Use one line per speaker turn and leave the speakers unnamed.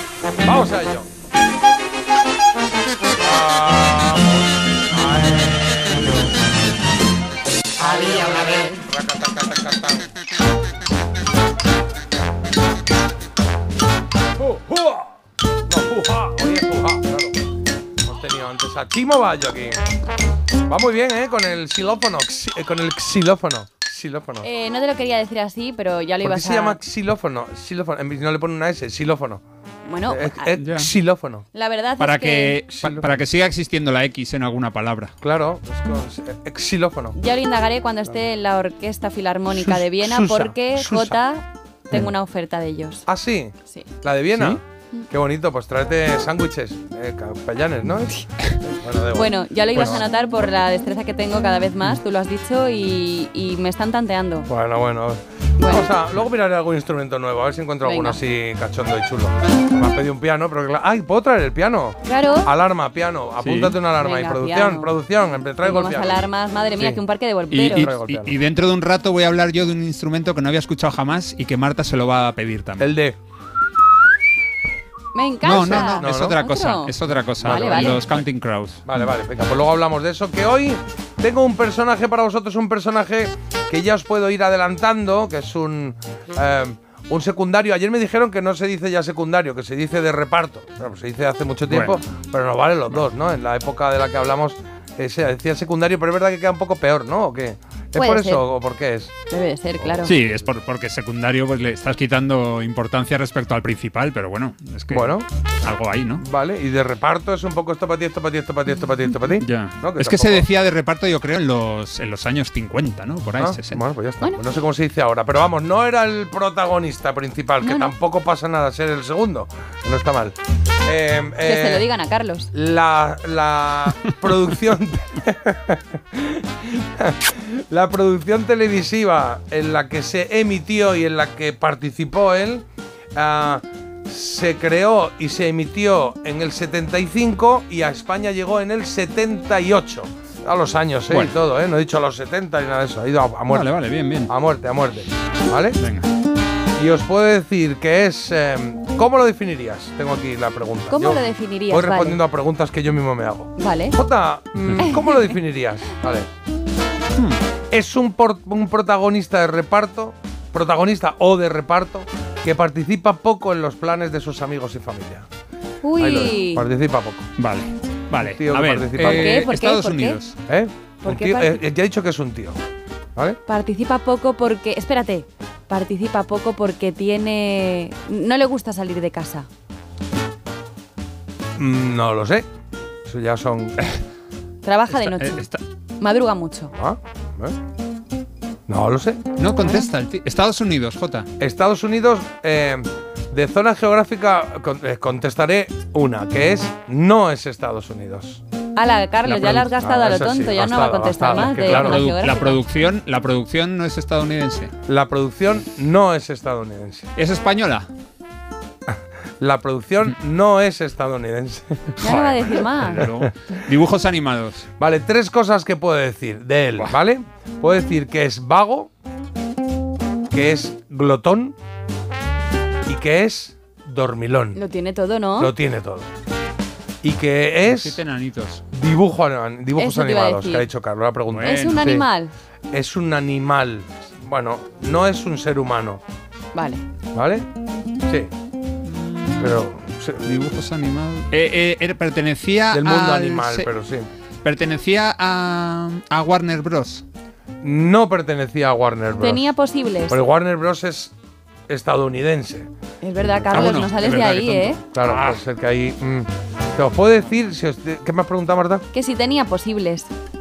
Vamos a ello.
Había una vez
Ju- jua. No, juja, hoy es juja, claro. Hemos tenido antes a Timo Bayo aquí. Va muy bien, ¿eh? Con el xilófono. xi- eh, con el xilófono. Xilófono.
Eh, no te lo quería decir así, pero ya lo
¿Por qué
ibas
se
a...
llama xilófono? Xilófono. En vez- No le ponen una S, xilófono.
Bueno,
Es-
a-
es
Ya.
xilófono.
la verdad
Para
es que...
que, pa- para que siga existiendo la X en alguna palabra.
Claro, es con- es xilófono.
Ya lo indagaré cuando esté en la Orquesta Filarmónica
Sus-
de Viena,
Susa,
porque
Susa. Mm.
Jota, tengo una oferta de ellos.
Ah, sí.
Sí.
La de Viena. Qué bonito, pues tráete sándwiches. Eh, capellanes, ¿no? bueno, da igual.
Bueno, ya lo
Pues-
ibas a notar por la destreza que tengo cada vez más, tú lo has dicho, y, y me están tanteando.
Bueno, bueno. Vamos a, luego miraré algún instrumento nuevo, a ver si encuentro alguno
Venga.
así cachondo y chulo. Me has pedido un piano, pero claro. ¡Ay, puedo traer el piano!
Claro,
Alarma, piano, apúntate una alarma. y
Venga,
producción,
piano.
producción, em, me traigo
tengo
el
más
piano.
alarmas, madre mía,
Sí.
que un parque de
Y,
volperos.
y-
Traigo piano.
y- y dentro de un rato voy a hablar yo de un instrumento que no había escuchado jamás y que Marta se lo va a pedir también.
El de.
Me encanta.
No, no, no,
No,
es
¿no?
otra cosa,
¿Otro?
es otra cosa.
Vale, vale.
Los Counting Crows.
Vale, vale, venga, pues luego hablamos de eso. Que hoy tengo un personaje para vosotros, un personaje que ya os puedo ir adelantando, que es un, eh, un secundario. Ayer me dijeron que no se dice ya secundario, que se dice de reparto. Bueno, pues se dice hace mucho tiempo,
Bueno.
pero nos valen los dos, ¿no? En la época de la que hablamos eh, se decía secundario, pero es verdad que queda un poco peor, ¿no? ¿O qué? ¿Es
Puede
por
ser.
eso o por qué es?
Debe de ser, claro.
Sí, es por- porque secundario pues le estás quitando importancia respecto al principal, pero bueno, es que
Bueno.
algo ahí, ¿no?
Vale, y de reparto es un poco esto para ti, esto para ti, esto para ti, esto para ti, esto para ti.
Ya.
¿no?
es que se
tampoco-
decía de reparto, yo creo, en los, en los años 50, ¿no? Por ahí,
Ah,
60.
Bueno, pues ya está.
Bueno.
Pues No sé cómo se dice ahora, pero vamos, no era el protagonista principal, que
No, no.
tampoco pasa nada ser el segundo. que No está mal. Eh,
Que se
eh,
lo digan a Carlos.
La, la producción. la producción televisiva en la que se emitió y en la que participó él. ah, se creó y se emitió en el 75 y a España llegó en el 78. A los años, ¿eh?
Bueno.
Y todo, ¿eh? No he dicho a los 70 ni nada de eso. Ha Ah. ido a, a muerte.
Vale, vale, bien, bien.
A muerte, a muerte. ¿Vale?
Venga.
Y os puedo decir que es. em, ¿Cómo lo definirías? Tengo aquí la pregunta.
¿Cómo
Yo
lo definirías?
Voy
Vale.
respondiendo a preguntas que yo mismo me hago.
Vale.
Jota, mm, ¿cómo lo definirías? Vale. Hmm. Es un, por- un protagonista de reparto, protagonista o de reparto, que participa poco en los planes de sus amigos y familia. Ahí lo dejo,
Uy.
Participa poco.
Vale, vale.
Tío que
a ver, eh,
participa. ¿Por
qué? ¿Por qué?
Estados
¿Por qué?
Unidos.
¿Eh?
¿Por
Un
qué
tío-
parte-
eh, ya he dicho que es un tío. ¿Vale?
Participa poco porque. Espérate. Participa poco porque tiene. No le gusta salir de casa.
Mm, No lo sé. Eso ya son.
Trabaja de
Está-
noche.
eh, está-
Madruga mucho.
¿Ah? ¿Eh? No lo sé.
no contesta el tío. Estados Unidos, J.
Estados Unidos, eh, de zona geográfica, con- eh, contestaré una, que es no es Estados Unidos.
Ala, Carlos,
La
ya la has
produ-
gastado
Ah,
a lo
eso sí,
tonto, ya no va a
gastada,
contestar
gastada,
más
que
de
claro.
zona
Produ- la
geográfica.
producción, la producción no es estadounidense.
La producción no es estadounidense.
¿Es española?
La producción no es estadounidense.
Ya no va a decir más.
Luego, Dibujos animados.
Vale, tres cosas que puedo decir de él, ¿vale? Puedo decir que es vago, que es glotón y que es dormilón.
Lo tiene todo, ¿no?
Lo tiene todo. Y que es
Siete enanitos.
dibujo, anim- dibujos
Eso te iba a
animados, que
decir.
ha dicho Carlos, la pregunta.
Bueno.
es un
Sí.
animal.
es un animal. Bueno, no es un ser humano,
Vale.
¿vale? Sí. Pero sí,
Dibujos animados. Eh, eh, er- pertenecía
Ah,
del mundo
al
animal,
se-
pero sí.
Pertenecía a, a Warner Bros.
No pertenecía a Warner Bros.
Tenía posibles.
Porque Warner Bros es estadounidense.
Es verdad, Carlos,
Ah, bueno,
no sales
es
de
verdad,
ahí,
qué
¿eh?
tonto.
Claro,
Ah.
puede ser que ahí. mm. Te os puedo decir, si os- ¿qué me has preguntado, Marta?
Que si tenía posibles.